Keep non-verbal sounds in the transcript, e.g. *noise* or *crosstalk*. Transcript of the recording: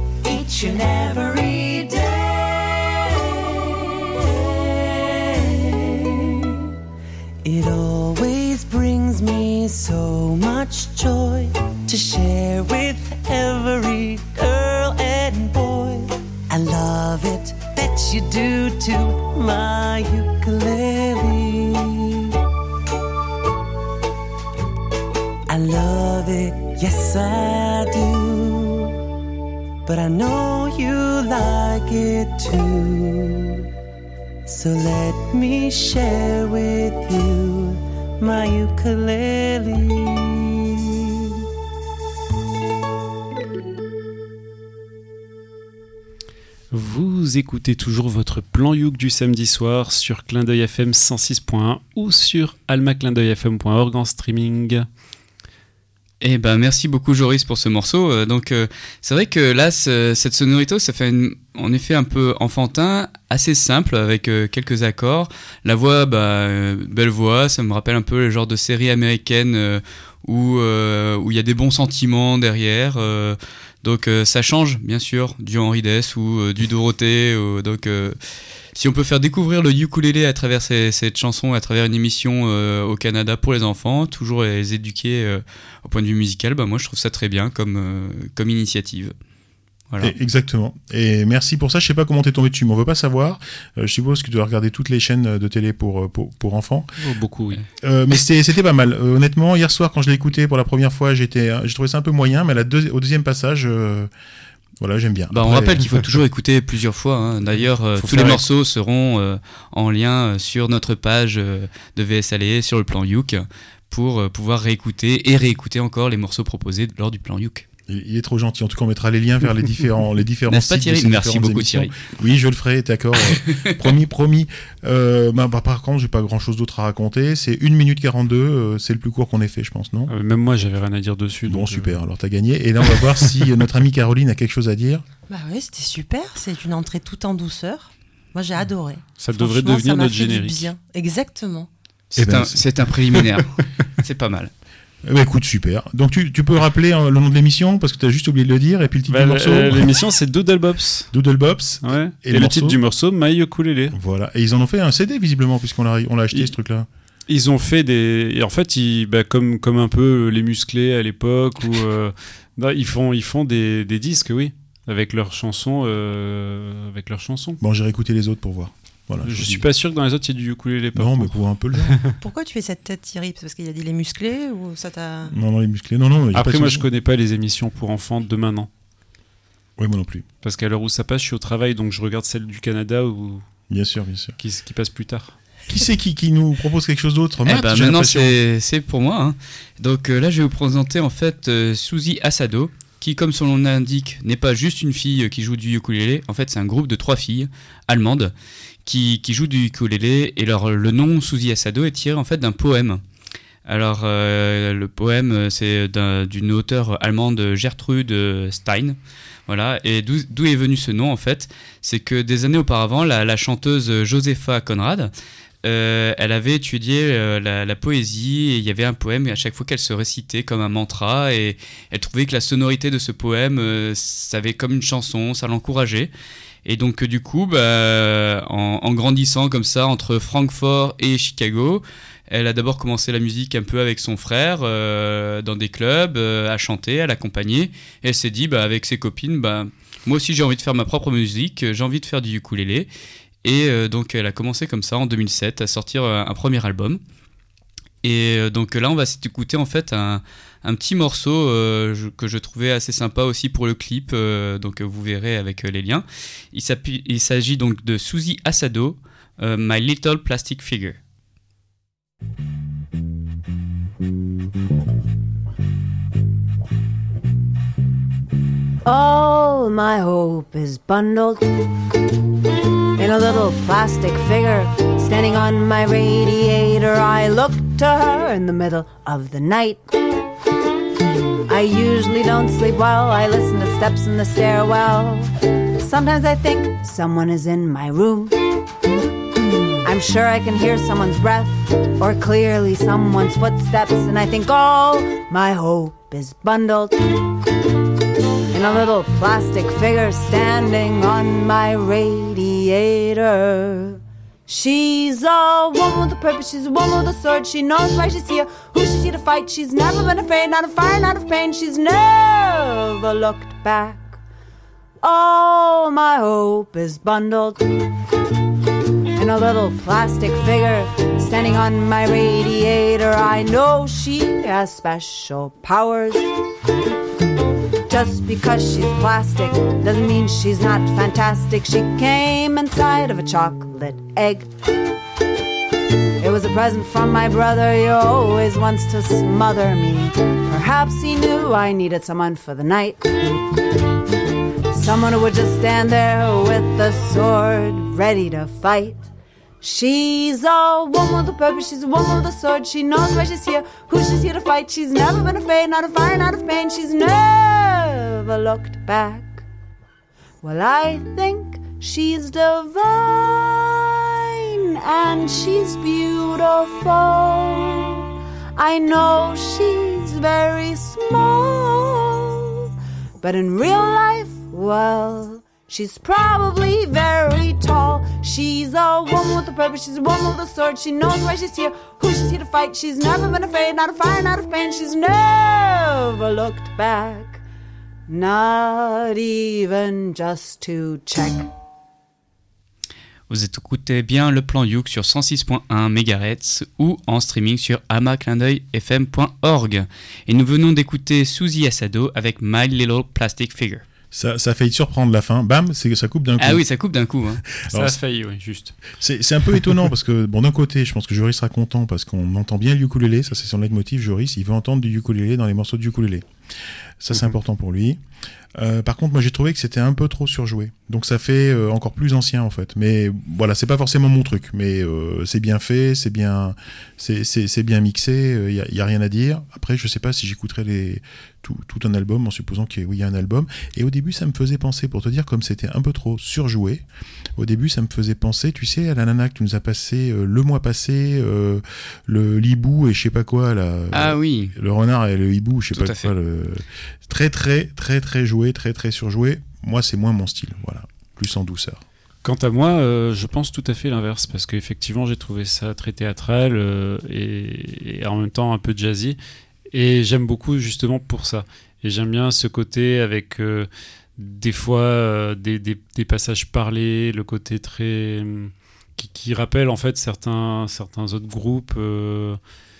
each and every joy to share with every girl and boy. I love it, bet you do too, my ukulele. I love it, yes I do. But I know you like it too. So let me share with you my ukulele. Vous écoutez toujours votre plan Youk du samedi soir sur Clin d'œil FM 106.1 ou sur almaclindeuilfm.org en streaming. Eh ben merci beaucoup Joris pour ce morceau. Euh, donc euh, c'est vrai que là ce- cette sonorité ça fait en effet un peu enfantin, assez simple avec euh, quelques accords. La voix bah belle voix, ça me rappelle un peu le genre de série américaine où il y a des bons sentiments derrière. Donc euh, ça change bien sûr du Henri Dess ou euh, du Dorothée. donc euh, si on peut faire découvrir le ukulélé à travers cette chanson, à travers une émission au Canada pour les enfants, toujours les éduquer au point de vue musical, bah moi je trouve ça très bien comme, comme initiative. Voilà. Et- exactement. Et merci pour ça. Je sais pas comment t'es tombé dessus, mais on veut pas savoir. Euh, je suppose que tu dois regarder toutes les chaînes de télé pour, euh, pour, pour enfants. Oh, beaucoup, oui. Euh, mais c'était c'était pas mal. Euh, honnêtement, hier soir, quand je l'ai écouté pour la première fois, j'étais, euh, j'ai trouvé ça un peu moyen, mais à la deux- au deuxième passage, euh, voilà, j'aime bien. Bah, on Après, rappelle qu'il faut *laughs* toujours écouter plusieurs fois. hein. D'ailleurs, euh, tous les morceaux seront euh, en lien euh, sur notre page euh, de VS Allé, sur le plan Youk, pour euh, pouvoir réécouter et réécouter encore les morceaux proposés lors du plan Youk. Il, il est trop gentil. En tout cas, on mettra les liens vers les différents, les *laughs* différents pas sites de Thierry ces Merci beaucoup émissions. Thierry. Oui, je le ferai, d'accord. *laughs* promis, promis. Euh, bah, bah, par contre, j'ai pas grand chose d'autre à raconter. C'est 1 minute 42, euh, c'est le plus court qu'on ait fait, je pense, non? Euh, même moi, j'avais rien à dire dessus. Bon, donc, euh, super, alors t'as gagné. Et là, on va voir si notre amie Caroline a quelque chose à dire. Bah oui, c'était super. C'est une entrée tout en douceur. Moi, j'ai adoré. ça devrait devenir ça notre fait du générique. bien. Exactement. C'est ben, un, c'est- c'est un préliminaire. *laughs* c'est pas mal. Eh ben, écoute, super. Donc, tu, tu peux rappeler euh, le nom de l'émission parce que t'as juste oublié de le dire et puis le titre Bah, du morceau. euh, L'émission, c'est Doodle Bops. *laughs* Doodle Bops. Ouais. Et Et, le titre du morceau, My Ukulele. Voilà. Et ils en ont fait un CD visiblement puisqu'on l'a on l'a acheté Il- ce truc-là. Ils ont fait des. Et en fait, ils, bah, comme, comme un peu les musclés à l'époque, où, euh, *laughs* ils font, ils font des, des disques, oui, avec leurs chansons. euh, avec leurs chansons. Bon, j'ai réécouté les autres pour voir. Voilà. Je vous suis dis. pas sûr que dans les autres, il y ait du ukulélé. Non, mais pour un peu le. *laughs* Pourquoi tu fais cette tête, Thierry? C'est parce qu'il a dit les musclés ou ça t'a. Non, non, les musclés. Non, non. Après, moi, je connais pas les émissions pour enfants de maintenant. Oui, moi non plus. Parce qu'à l'heure où ça passe, je suis au travail, donc je regarde celle du Canada ou Bien sûr, bien sûr. qui, qui passe plus tard. Qui c'est qui, qui nous propose quelque chose d'autre? Eh ben, maintenant, c'est pour moi. hein. Donc euh, là, je vais vous présenter en fait euh, Suzy Asado, qui, comme son nom l'indique, n'est pas juste une fille euh, qui joue du ukulélé. En fait, c'est un groupe de trois filles allemandes qui, jouent du ukulélé. Et leur, le nom Suzy Asado est tiré en fait d'un poème. Alors, euh, le poème, euh, c'est d'un- d'une auteure allemande, Gertrude Stein. Voilà. Et d'où est venu ce nom en fait? C'est que des années auparavant, la, chanteuse Josepha Conrad euh, elle avait étudié la, la poésie et il y avait un poème à chaque fois qu'elle se récitait comme un mantra et elle trouvait que la sonorité de ce poème, euh, ça avait comme une chanson, ça l'encourageait. Et donc euh, du coup, bah, en, grandissant comme ça entre Francfort et Chicago, elle a d'abord commencé la musique un peu avec son frère euh, dans des clubs, euh, à chanter, à l'accompagner. Et elle s'est dit, bah, avec ses copines, bah, moi aussi j'ai envie de faire ma propre musique, j'ai envie de faire du ukulélé. Et donc elle a commencé comme ça en 2007 à sortir euh, un premier album. Et donc là on va s'écouter en fait un, un petit morceau euh, que je trouvais assez sympa aussi pour le clip, euh, donc vous verrez avec euh, les liens. Il s'agit donc de Suzy Asado, My Little Plastic Figure. All my hope is bundled in a little plastic figure standing on my radiator. I look to her in the middle of the night. I usually don't sleep well. I listen to steps in the stairwell. Sometimes I think someone is in my room. I'm sure I can hear someone's breath or clearly someone's footsteps, and I think all my hope is bundled in a little plastic figure standing on my radiator. She's a woman with a purpose, she's a woman with a sword. She knows why she's here, who she's here to fight. She's never been afraid, not of fire, not of pain. She's never looked back. All my hope is bundled in a little plastic figure standing on my radiator. I know she has special powers. Just because she's plastic doesn't mean she's not fantastic. She came inside of a chocolate egg. It was a present from my brother. He always wants to smother me. Perhaps he knew I needed someone for the night. Someone who would just stand there with a sword ready to fight. She's a woman with a purpose, she's a woman with a sword. She knows why she's here, who she's here to fight. She's never been afraid, not of fire, not of pain. She's never looked back. Well, I think she's divine and she's beautiful. I know she's very small, but in real life, well, she's probably very tall. She's a woman with a purpose, she's a woman with a sword. She knows why she's here, who she's here to fight. She's never been afraid, not of fire, not of pain. She's never looked back. Not even just to check. Vous écoutez bien le plan Youk sur 106.1 MHz ou en streaming sur amaclindeuilfm.org. Et nous venons d'écouter Suzy Asado avec My Little Plastic Figure. Ça, ça a failli surprendre la fin. Bam, c'est ça coupe d'un coup. Ah oui, ça coupe d'un coup. hein. Ça a failli, oui, juste. C'est c'est un peu étonnant parce que, bon, d'un côté, je pense que Joris sera content parce qu'on entend bien le ukulélé, ça c'est son leitmotiv, Joris, il veut entendre du ukulélé dans les morceaux de ukulélé. Ça c'est Mhm. important pour lui. Euh, par contre, moi j'ai trouvé que c'était un peu trop surjoué. Donc ça fait euh, encore plus ancien en fait. Mais voilà, c'est pas forcément mon truc. Mais euh, c'est bien fait, c'est bien, c'est- c'est c'est bien mixé, il y, a, y a rien à dire. Après, je sais pas si j'écouterai les tout, tout un album en supposant qu'il y, ait- oui, y a un album. Et au début, ça me faisait penser, pour te dire, comme c'était un peu trop surjoué, au début, ça me faisait penser, tu sais, à la nana que tu nous as passé euh, le mois passé, euh, le hibou et je sais pas quoi, là. Ah oui. Le renard et le hibou, je sais Tout pas quoi. Le... Très, très, très, très joué, très, très surjoué. Moi, c'est moins mon style. Voilà. Plus en douceur. Quant à moi, euh, je pense tout à fait l'inverse, parce qu'effectivement, j'ai trouvé ça très théâtral euh, et, en même temps un peu jazzy. Et j'aime beaucoup justement pour ça. Et j'aime bien ce côté avec euh, des fois des, passages parlés, le côté très. hum, qui, qui rappelle en fait certains, certains autres groupes